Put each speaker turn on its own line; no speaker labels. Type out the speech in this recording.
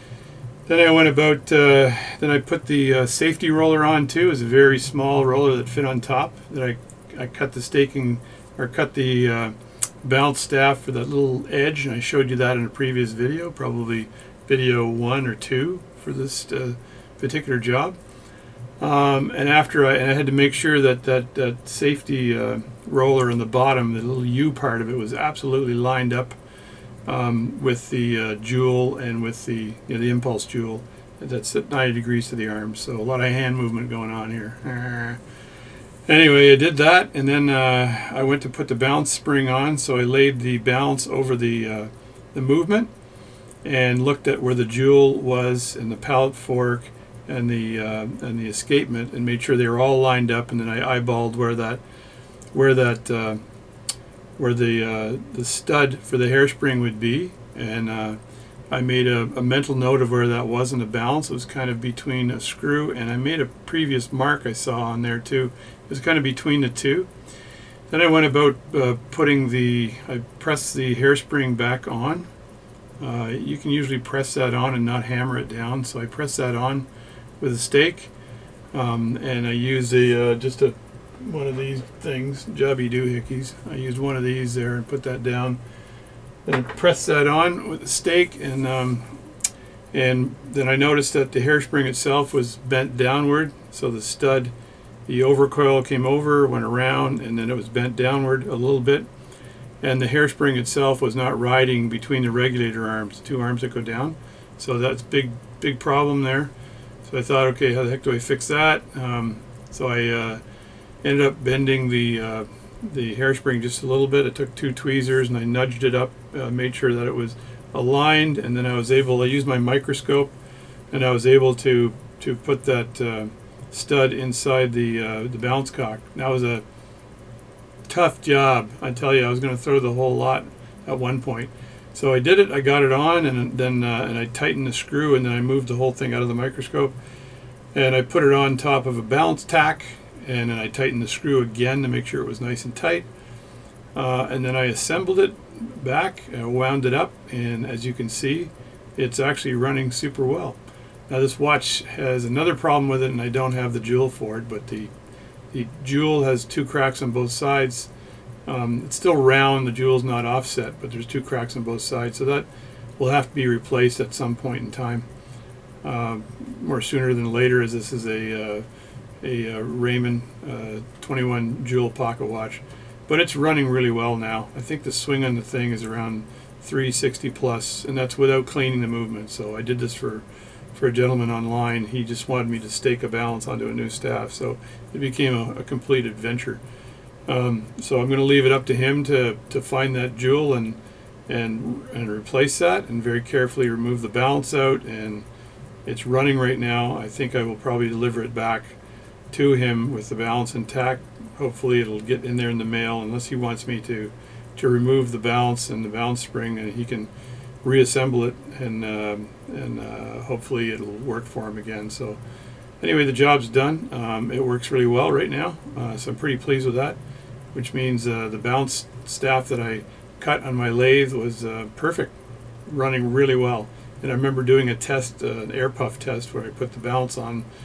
Then I went about uh, then I put the uh, safety roller on too. It's a very small roller that fit on top that I, I cut the staking or cut the uh, balance staff for that little edge and I showed you that in a previous video probably video one or two for this uh, particular job. Um, and after I, and I had to make sure that that, that safety uh, roller in the bottom the little U part of it was absolutely lined up um, with the uh, jewel and with the you know, the impulse jewel that's at 90 degrees to the arm. So a lot of hand movement going on here Anyway, I did that, and then uh, I went to put the balance spring on. So I laid the balance over the uh, the movement, and looked at where the jewel was, and the pallet fork, and the uh, and the escapement, and made sure they were all lined up. And then I eyeballed where that where that uh, where the uh, the stud for the hairspring would be, and uh, I made a, a, mental note of where that was in the balance. It was kind of between a screw, and I made a previous mark I saw on there too it was kind of between the two. Then I went about uh, putting the, I pressed the hairspring back on. Uh, you can usually press that on and not hammer it down. So I pressed that on with a stake. Um, and I used a, uh, just a, one of these things, jobby doohickeys. I used one of these there and put that down. Then I pressed that on with a stake and um, and then I noticed that the hairspring itself was bent downward. So the stud the overcoil came over, went around, and then it was bent downward a little bit. And the hairspring itself was not riding between the regulator arms, two arms that go down. So that's big, big problem there. So I thought, okay, how the heck do I fix that? Um, so I uh, ended up bending the uh, the hairspring just a little bit. I took two tweezers and I nudged it up, uh, made sure that it was aligned, and then I was able. I used my microscope, and I was able to to put that uh, stud inside the uh, the balance cock. That was a tough job. I tell you, I was going to throw the whole lot at one point. So I did it. I got it on, and then uh, and I tightened the screw, and then I moved the whole thing out of the microscope, and I put it on top of a balance tack, and then I tightened the screw again to make sure it was nice and tight. Uh, and then I assembled it back, wound it up, and as you can see, it's actually running super well. Now this watch has another problem with it and I don't have the jewel for it, but the, the jewel has two cracks on both sides. Um, it's still round, the jewel's not offset, but there's two cracks on both sides, so that will have to be replaced at some point in time. uh, more sooner than later, as this is a uh, a uh, Raymond uh, 21 jewel pocket watch, but it's running really well now. I think the swing on the thing is around 360 plus, and that's without cleaning the movement. So I did this for for a gentleman online. He just wanted me to stake a balance onto a new staff, so it became a, a complete adventure. Um, so I'm going to leave it up to him to, to find that jewel and and and replace that, and very carefully remove the balance out. And it's running right now. I think I will probably deliver it back to him with the balance intact. Hopefully, it'll get in there in the mail, unless he wants me to to remove the balance and the balance spring, and he can reassemble it, and uh, and uh, hopefully it'll work for him again. So anyway, the job's done. Um, it works really well right now, uh, so I'm pretty pleased with that. Which means uh, the balance staff that I cut on my lathe was uh, perfect, running really well. And I remember doing a test, uh, an air puff test, where I put the balance on